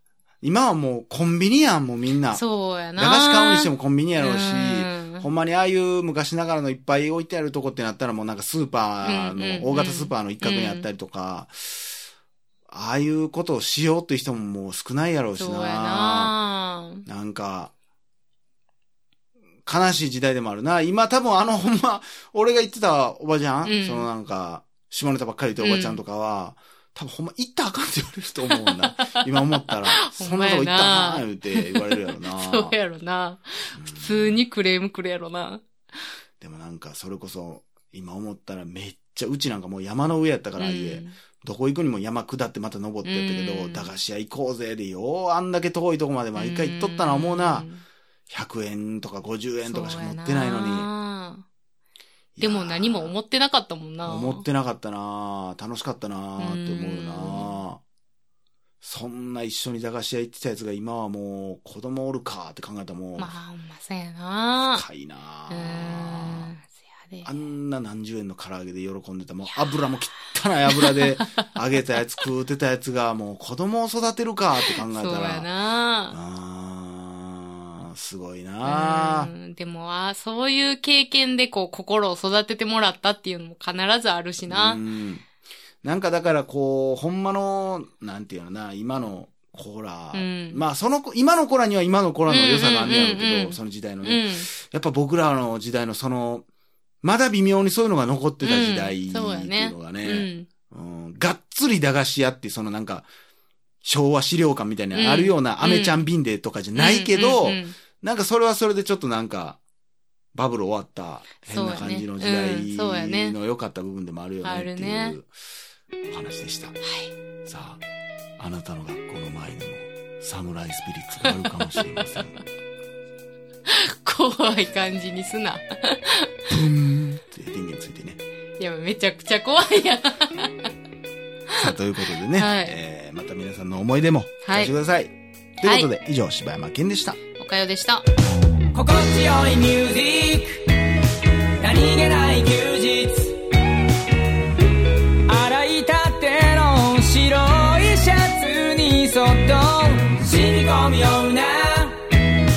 今はもうコンビニやん、もうみんな。そうやな。駄菓子買うにしてももコンビニややろうし、ほんまにああいう昔ながらのいっぱい置いてあるとこってなったらもうなんかスーパーうんうんうんの、大型スーパーの一角にあったりとか、ああいうことをしようっていう人ももう少ないやろうしそうやな。な。なんか、悲しい時代でもあるな。今多分あのほんま、俺が言ってたおばちゃん、うんそのなんか、下ネタばっかり言っておばちゃんとかは、多分ほんま行ったらあかんって言われると思うも んな。今思ったら、そほんんなまとこやな行ったらあかん言うて言われるやろ な。そうやろな。普通にクレームくれやろな。でもなんかそれこそ、今思ったらめっちゃ、うちなんかもう山の上やったから家、うんどこ行くにも山下ってまた登ってやったけうど、ん駄菓子屋行こうぜでよう、あんだけ遠いとこまで毎回行っとったな思うな。。100円とか50円とかしか持ってないのそうやに。なでも何も思っってなかったもんな。思ってなかったな楽しかったなって思うようなそんな一緒に駄菓子屋行ってたやつが今はもう子供おるかって考えたらもうまあ、、ほんまそうやな。深いうーんな。せやで。あんな何十円の唐揚げで喜んでた、もう油も汚い 油で揚げたやつ食うてたやつがもう子供を育てるかって考えたら。そうやな。あーすごいうなーんでも、あーそういう経験でこう、心を育ててもらったっていうのも必ずあるしうな。んなんかだからこう、ほんまの、なんていうのな、今のコーラ、うんまあその子、今のコーラには今のコーラの良さがあんねやろうけど、うんうんうんうんその時代のうん。ね、やっぱ僕らの時代のその、まだ微妙にそういうのが残ってた時代うっんてそうやねいうのがうね、ん。うんがっつり駄菓子屋って、そのなんか、昭和資料館みたいなのあるような、うんアメちゃん瓶でとかじゃないけど、うんうんうんなんかそれはそれでちょっとなんか、バブル終わった変な感じの時そうやねう代んそうの良かった部分でもあるよねってあいるうお話でした。さあ、あなたの学校の前にも、サムライスピリッツがあるかもしれません。 怖い感じにすな。ブーンって電源ついてね。いや、めちゃくちゃ怖いやん。さあ、ということでね、はいえーまた皆さんの思い出も聞かせてください。ということで、以上、柴山健でした。おかよでした。心地よいミュージック